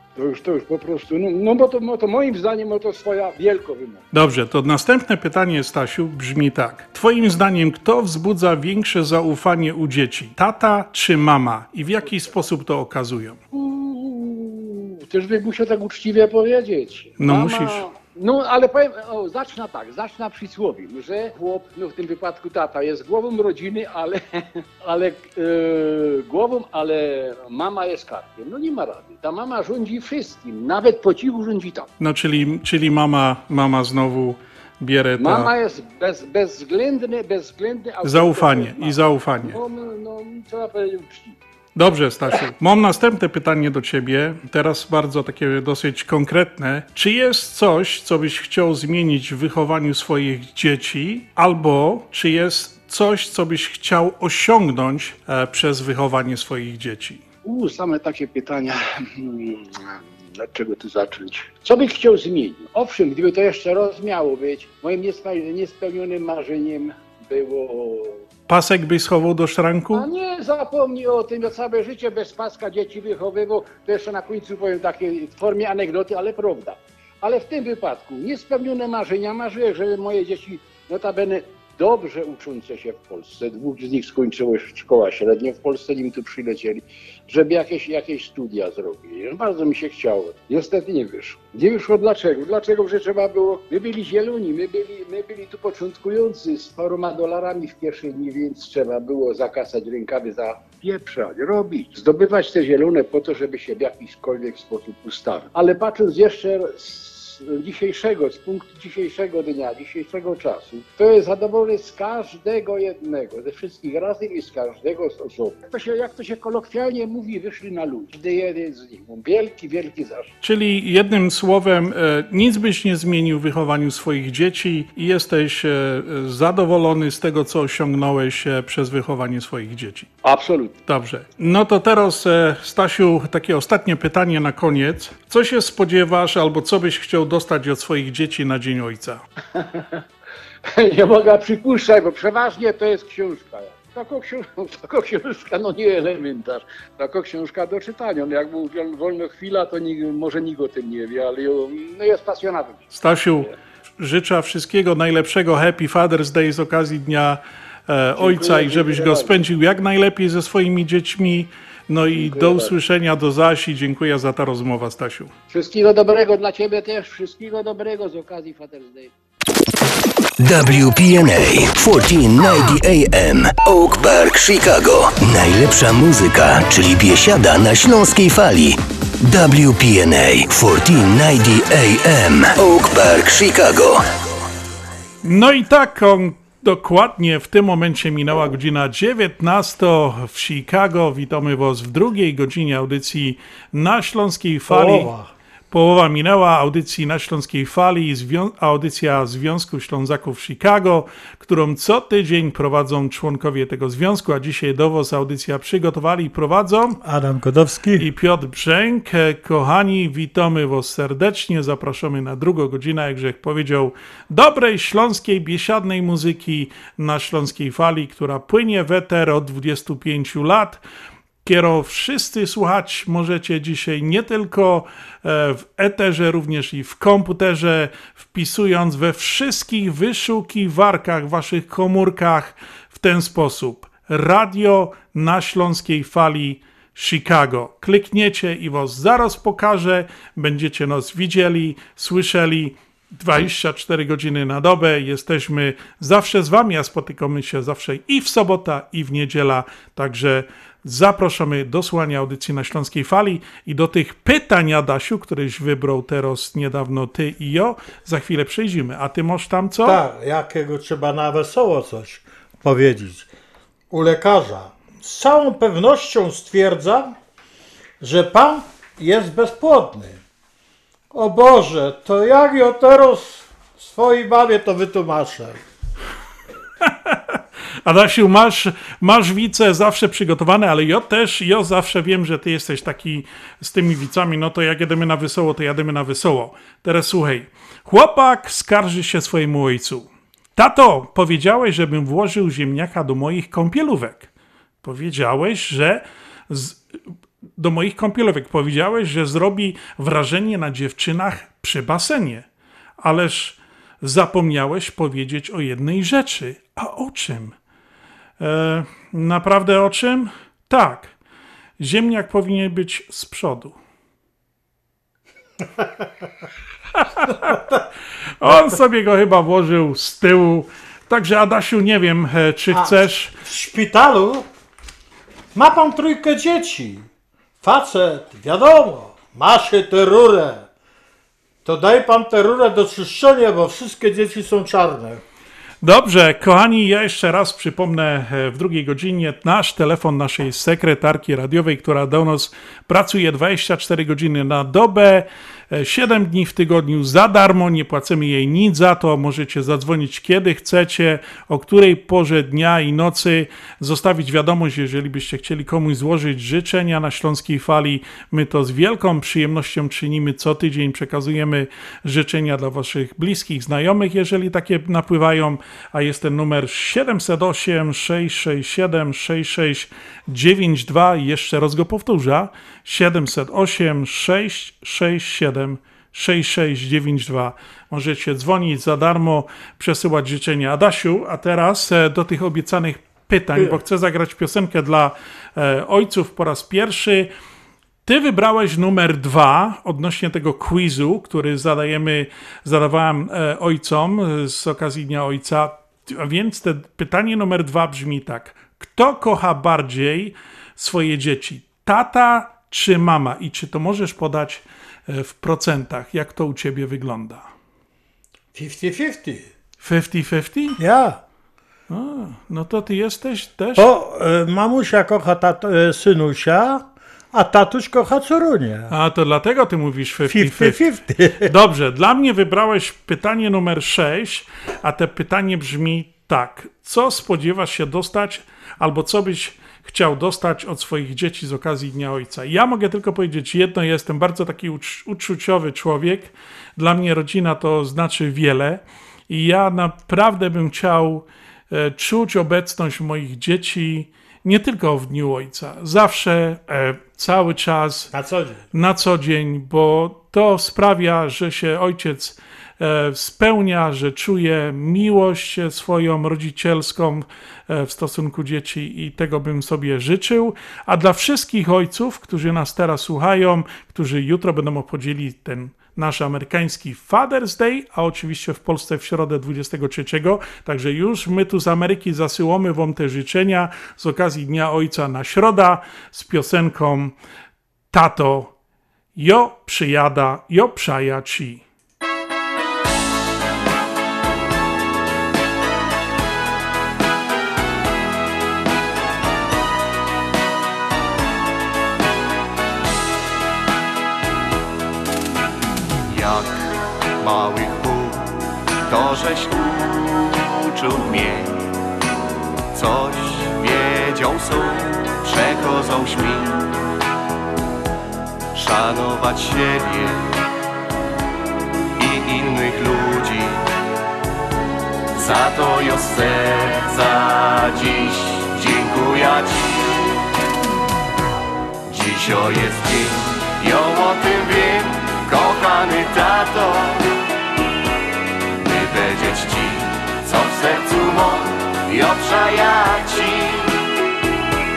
To już, to już po prostu, no, no bo to, no to moim zdaniem no to swoja wielka wymowa. Dobrze, to następne pytanie, Stasiu, brzmi tak. Twoim zdaniem, kto wzbudza większe zaufanie u dzieci? Tata czy mama? I w jaki sposób to okazują? Uuu, Też bym musiał tak uczciwie powiedzieć. No musisz. No ale powiem, o, zacznę tak, zacznę przysłowiem, że chłop, no w tym wypadku tata, jest głową rodziny, ale, ale e, głową, ale mama jest karkiem. No nie ma rady. Ta mama rządzi wszystkim, nawet po cichu rządzi tam. No, czyli, czyli mama, mama znowu bierze ta... Mama jest bez, bezwzględny, bezwzględny. Zaufanie i zaufanie. No, no, no trzeba powiedzieć uczciwie. Dobrze, Stasiu. Mam następne pytanie do ciebie, teraz bardzo takie dosyć konkretne. Czy jest coś, co byś chciał zmienić w wychowaniu swoich dzieci, albo czy jest coś, co byś chciał osiągnąć e, przez wychowanie swoich dzieci? U, same takie pytania. Hmm, Dlaczego tu zacząć? Co bych chciał zmienić? Owszem, gdyby to jeszcze raz miało być, moim niespe- niespełnionym marzeniem było. Pasek byś schował do szranku? A nie zapomnij o tym, ja całe życie bez paska dzieci wychowywał. To jeszcze na końcu powiem takie w formie anegdoty, ale prawda. Ale w tym wypadku niespełnione marzenia. Marzyłem, żeby moje dzieci, notabene dobrze uczące się w Polsce, dwóch z nich skończyło szkoła średnia w Polsce, nim tu przylecieli, żeby jakieś, jakieś studia zrobili. No, bardzo mi się chciało. Niestety nie wyszło. Nie wyszło dlaczego? Dlaczego, że trzeba było, my byli zieloni, my byli, my byli tu początkujący z paroma dolarami w kieszeni, więc trzeba było zakasać rękawy, zapieprzać, robić, zdobywać te zielone po to, żeby się w jakiśkolwiek sposób ustawić. Ale patrząc jeszcze z dzisiejszego, z punktu dzisiejszego dnia, dzisiejszego czasu, to jest zadowolony z każdego jednego, ze wszystkich razem i z każdego z osobna. Jak to się, jak to się kolokwialnie mówi, wyszli na ludzi. Gdy jeden z nich, wielki, wielki zaszczyt. Czyli jednym słowem, e, nic byś nie zmienił w wychowaniu swoich dzieci i jesteś e, zadowolony z tego, co osiągnąłeś e, przez wychowanie swoich dzieci. Absolutnie. Dobrze. No to teraz, Stasiu, takie ostatnie pytanie na koniec. Co się spodziewasz albo co byś chciał dostać od swoich dzieci na Dzień Ojca? Nie mogę przypuszczać, bo przeważnie to jest książka. Taka książka, taka książka, no nie elementarz, taka książka do czytania. No jak mu wolno chwila, to nikt, może nikt o tym nie wie, ale no jest pasjonatem. Stasiu, życzę wszystkiego najlepszego Happy Father's Day z okazji Dnia e, Ojca i żebyś go spędził jak najlepiej ze swoimi dziećmi. No i do bardzo. usłyszenia, do zaś i dziękuję za ta rozmowa, Stasiu. Wszystkiego dobrego dla Ciebie też, wszystkiego dobrego z okazji Father's Day. WPNA 1490 AM Oak Park, Chicago. Najlepsza muzyka, czyli biesiada na śląskiej fali. WPNA 1490 AM Oak Park, Chicago. No i tak, on, dokładnie w tym momencie minęła godzina 19 w Chicago. Witamy Was w drugiej godzinie audycji na Śląskiej Fali. Połowa. Połowa minęła audycji na Śląskiej Fali, zwią- audycja Związku Ślązaków Chicago, którą co tydzień prowadzą członkowie tego związku, a dzisiaj do Was audycja przygotowali i prowadzą Adam Godowski i Piotr Brzęk. Kochani, witamy Was serdecznie, zapraszamy na drugą godzinę, jak Grzech powiedział, dobrej śląskiej, biesiadnej muzyki na Śląskiej Fali, która płynie w eter od 25 lat. Kiero wszyscy słuchać możecie dzisiaj nie tylko e, w eterze, również i w komputerze, wpisując we wszystkich wyszukiwarkach, waszych komórkach w ten sposób. Radio na Śląskiej Fali Chicago. Klikniecie i was zaraz pokażę. Będziecie nas widzieli, słyszeli. 24 godziny na dobę. Jesteśmy zawsze z Wami, a spotykamy się zawsze i w sobota, i w niedziela. Także zapraszamy do słuchania audycji na Śląskiej Fali i do tych pytań, Adasiu, któreś wybrał teraz niedawno Ty i ja. Za chwilę przejdziemy. A Ty masz tam co? Tak, jakiego trzeba na wesoło coś powiedzieć. U lekarza z całą pewnością stwierdzam, że pan jest bezpłodny. O Boże, to jak ja teraz swojej mamie to wytłumaczę. Adasiu, masz, masz wice zawsze przygotowane, ale ja też, ja zawsze wiem, że ty jesteś taki z tymi wicami, no to jak jedziemy na wesoło, to jademy na wesoło. Teraz słuchaj, chłopak skarży się swojemu ojcu. Tato, powiedziałeś, żebym włożył ziemniaka do moich kąpielówek. Powiedziałeś, że z, do moich kąpielówek. Powiedziałeś, że zrobi wrażenie na dziewczynach przy basenie. Ależ zapomniałeś powiedzieć o jednej rzeczy. A o czym? E, naprawdę o czym? Tak. Ziemniak powinien być z przodu. On sobie go chyba włożył z tyłu. Także Adasiu, nie wiem, e, czy A, chcesz. W szpitalu ma pan trójkę dzieci. Facet, wiadomo, maszy tę rurę. To daj pan tę rurę do czyszczenia, bo wszystkie dzieci są czarne. Dobrze, kochani, ja jeszcze raz przypomnę e, w drugiej godzinie nasz telefon naszej sekretarki radiowej, która do nas pracuje 24 godziny na dobę, 7 dni w tygodniu za darmo, nie płacimy jej nic za to. Możecie zadzwonić kiedy chcecie, o której porze dnia i nocy, zostawić wiadomość, jeżeli byście chcieli komuś złożyć życzenia na Śląskiej Fali. My to z wielką przyjemnością czynimy co tydzień, przekazujemy życzenia dla waszych bliskich, znajomych, jeżeli takie napływają, a jest ten numer 708 667 6692. Jeszcze raz go powtórzę. 708 667 6692. Możecie dzwonić za darmo, przesyłać życzenia. Adasiu, a teraz e, do tych obiecanych pytań, bo chcę zagrać piosenkę dla e, ojców po raz pierwszy. Ty wybrałeś numer dwa odnośnie tego quizu, który zadajemy, zadawałem e, ojcom z okazji Dnia Ojca. A więc te pytanie numer dwa brzmi tak. Kto kocha bardziej swoje dzieci? Tata czy mama? I czy to możesz podać w procentach? Jak to u ciebie wygląda? 50-50. 50-50? Ja. A, no to ty jesteś też... Bo e, mamusia kocha tat, e, synusia, a tatuś kocha córunię. A to dlatego ty mówisz 50-50. 50-50. Dobrze, dla mnie wybrałeś pytanie numer 6, a te pytanie brzmi tak. Co spodziewasz się dostać, albo co byś chciał dostać od swoich dzieci z okazji Dnia Ojca? Ja mogę tylko powiedzieć jedno, jestem bardzo taki ucz- uczuciowy człowiek. Dla mnie rodzina to znaczy wiele i ja naprawdę bym chciał e, czuć obecność moich dzieci nie tylko w Dniu Ojca, zawsze, e, cały czas, Na co dzień. na co dzień, bo to sprawia, że się ojciec spełnia, że czuje miłość swoją rodzicielską e, w stosunku dzieci i tego bym sobie życzył. A dla wszystkich ojców, którzy nas teraz słuchają, którzy jutro będą obchodzili ten nasz amerykański Father's Day, a oczywiście w Polsce w środę 23. Także już my tu z Ameryki zasyłamy Wam te życzenia z okazji Dnia Ojca na środa z piosenką Tato, jo przyjada, jo przaja żeś uczył mnie. Coś wiedział są, przechodzą śmi. Szanować siebie i innych ludzi. Za to jo z serca dziś dziękuję Ci. Dziś o jest dzień, ją o tym wiem kochany tato sercu mam i obszaja ci.